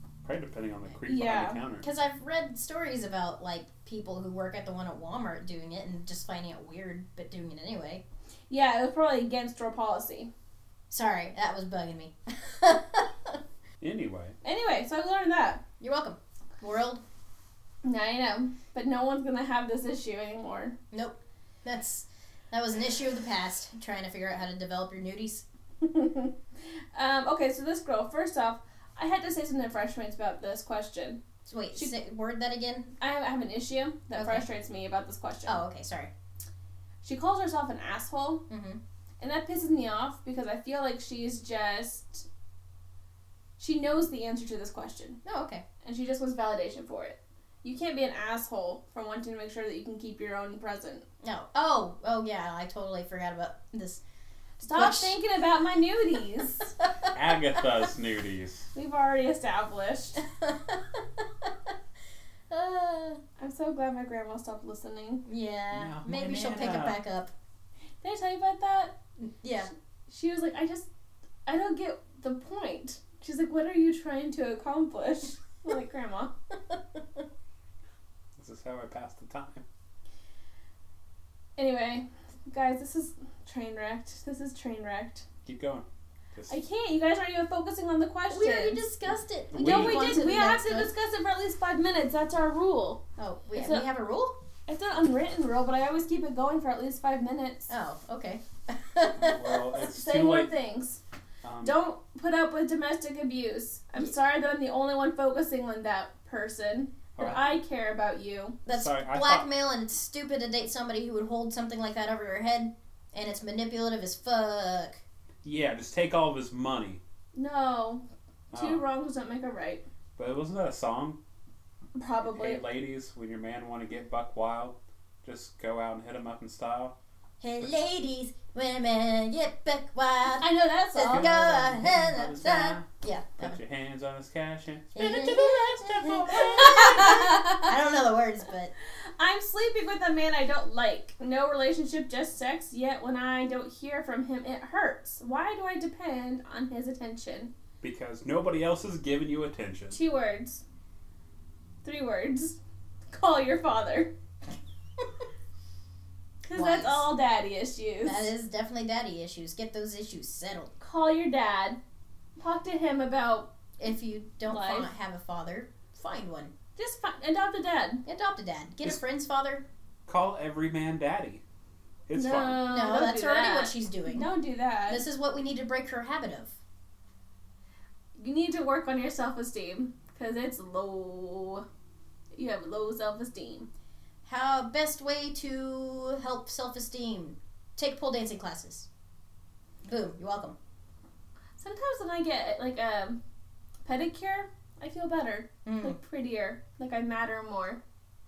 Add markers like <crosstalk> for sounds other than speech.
Probably depending on the creep Yeah. behind the counter. Because I've read stories about like people who work at the one at Walmart doing it and just finding it weird, but doing it anyway. Yeah, it was probably against store policy. Sorry, that was bugging me. <laughs> Anyway, Anyway, so I learned that. You're welcome, world. Now I know, but no one's gonna have this issue anymore. That's that was an issue of the past. Trying to figure out how to develop your nudies. <laughs> um, okay, so this girl. First off, I had to say something that frustrates me about this question. So wait, She- say, word that again? I have, I have an issue that Okay. frustrates me about this question. Oh, okay, sorry. She calls herself an asshole. Mm-hmm. And that pisses me off because I feel like she's just. She knows the answer to this question Oh, okay. and she just wants validation for it. You can't be an asshole for wanting to make sure that you can keep your own present. No. Oh, oh yeah, I totally forgot about this. Stop Gosh. <laughs> thinking about my <laughs> nudies. Agatha's nudies. We've already established. uh, I'm so glad my grandma stopped listening. yeah, No, my maybe she'll pick it Nana. back up. Did I tell you about that? <laughs> Yeah. She was like, I just. I don't get the point. She's like, what are you trying to accomplish? <laughs> I'm like, Grandma. This is how I pass the time. Anyway, guys, this is train wrecked. This is train wrecked. Keep going. Just, I can't. You guys aren't even focusing on the question. we already discussed it. We- no, moved we on didn't. the We have next to one. discuss it for at least five minutes. That's our rule. Oh, we, It's we a- have a rule? It's an unwritten rule, but I always keep it going for at least five minutes. Oh, okay. <laughs> Well, it's Say too more late. things. um, Don't put up with domestic abuse. I'm sorry that I'm the only one focusing on that person. But alright. I care about you. That's Sorry, I blackmail and it's stupid to date somebody who would hold something like that over your head, and it's manipulative as fuck. Yeah, just take all of his money. No, two Oh. wrongs don't make a right. But wasn't that a song? Probably. Hey, ladies, when your man want to get buck wild, just go out and hit him up in style. Hey, ladies, women, get back wild. I know that's Let's all. go out Hands and on his style. Yeah. that <laughs> Put your hands on his cash and one. spin it to the left. I don't know the words, but <laughs> I'm sleeping with a man I don't like. No relationship, just sex. Yet when I don't hear from him, it hurts. Why do I depend on his attention? Because nobody else is giving you attention. Two words. Three words. Call your father. <laughs> Because that's Wise. all daddy issues. that is definitely daddy issues. Get those issues settled. Call your dad. Talk to him about If you don't Life. fa- have a father, find one. just fi- adopt a dad. Adopt a dad. Get a Just- friend's father. Call every man daddy. It's no, fun. No, don't that's do already that. what she's doing. Don't do that. This is what we need to break her habit of. you need to work on your self esteem because it's low. You have low self esteem. How best way to help self esteem? Take pole dancing classes. Boom, you're welcome. Sometimes when I get like a pedicure, I feel better, Mm. like prettier, like I matter more.